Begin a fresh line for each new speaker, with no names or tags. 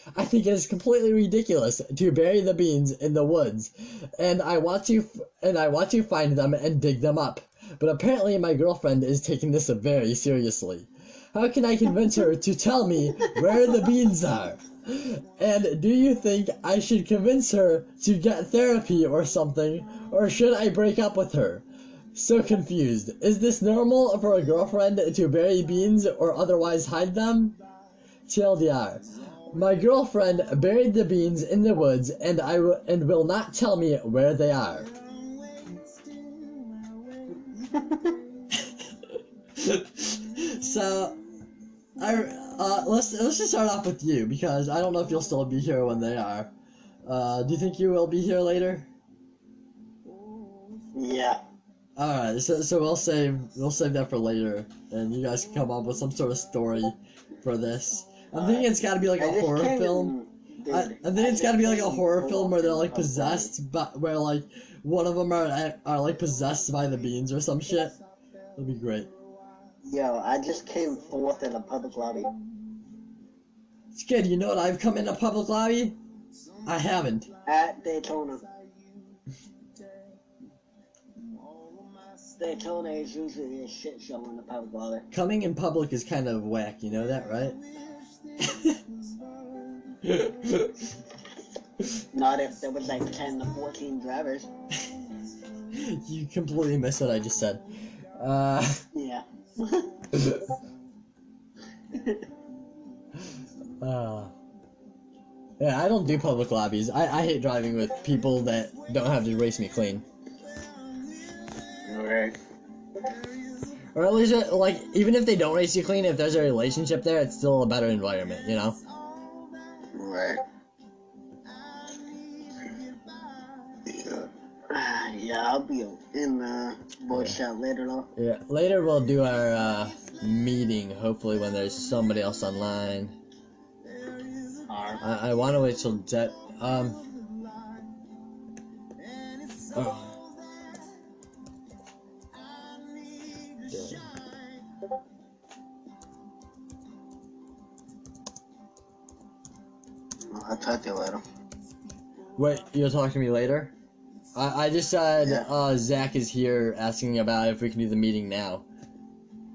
I think it is completely ridiculous to bury the beans in the woods, and I want to and I want to find them and dig them up. But apparently my girlfriend is taking this very seriously. How can I convince her to tell me where the beans are? And do you think I should convince her to get therapy or something, or should I break up with her? So confused. Is this normal for a girlfriend to bury beans or otherwise hide them? TLDR. My girlfriend buried the beans in the woods and I w- and will not tell me where they are. so, I uh, let's let's just start off with you because I don't know if you'll still be here when they are. Uh, do you think you will be here later?
Yeah.
All right, so so we'll save we'll save that for later, and you guys can come up with some sort of story for this. I'm thinking it's got to be like
I
a horror film.
in-
I, I think it's got to be like a horror film where they're like
forth in a public
possessed, but where like one of them are are like possessed by the beans or some shit. That'd be great.
Yo, I just came forth in a public lobby.
It's good. You know what? I've come in a public lobby. I haven't.
At Daytona. Daytona is usually a shit show in the public lobby.
Coming in public is kind of whack. You know that, right?
Not if there was like 10 to 14 drivers.
you completely missed what I just said. Uh,
Yeah.
Uh, Yeah, I don't do public lobbies. I, I hate driving with people that don't have to race me clean.
Right.
Or at least, uh, like, even if they don't race you clean, if there's a relationship there, it's still a better environment, you know?
Right. Yeah, I'll be in the voice chat later though.
Yeah. Later we'll do our uh, meeting, hopefully, when there's somebody else online. I, I want to wait till Jet. Um. Oh.
I'll talk to you later.
Wait, you'll talk to me later? I, I just said
Yeah.
uh, Zack is here asking about if we can do the meeting now.